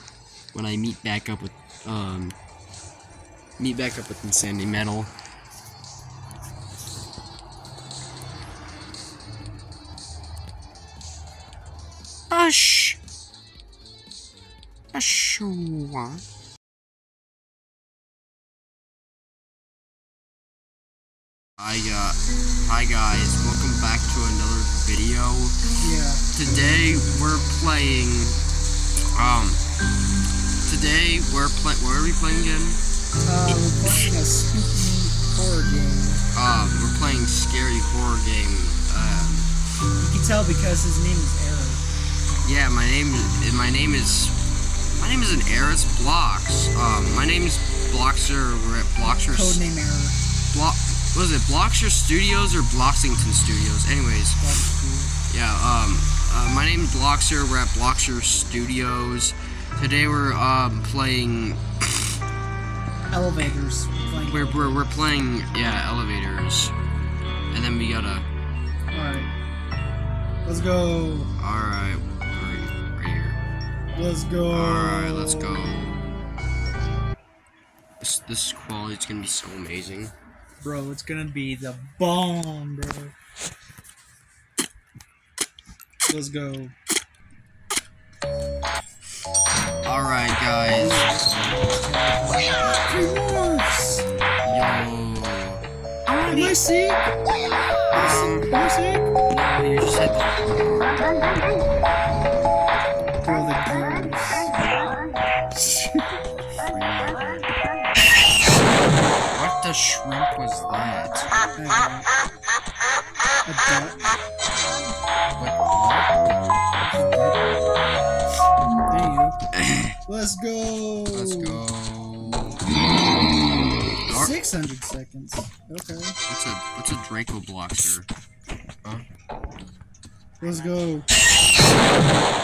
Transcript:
when I meet back up with, um, meet back up with Insanity Metal. Hush! Hush! Hi, uh, hi guys, welcome back to another video. Yeah. Today we're playing, um, today we're playing, what are we playing again? Uh, we're playing a spooky horror game. Uh, we're playing scary horror game. Um, You can tell because his name is Arrow. yeah, my name, is my name is, my name isn't Eris Blocks. Um, my name is Bloxer, we're at Bloxer, Codename Arrow. Block, was it Bloxer Studios or Bloxington Studios? Anyways, Yeah, um, uh, my name is Bloxer. We're at Bloxer Studios. Today we're um playing. Elevators. Playing We're we're, we're playing yeah elevators, and then we gotta. Alright. Let's go. All right, right, right here. Let's go. All right, let's go. This this quality is gonna be so amazing. Bro, it's gonna be the bomb, bro. Let's go. All right, guys. Remorse! Yo. Am I sick? Um, Am I sick? no, you just said. Shrimp was that? A duck. What? There you go. Let's go. Let's go. 600 seconds. Okay. What's a what's a Draco Bloxer? Let's go.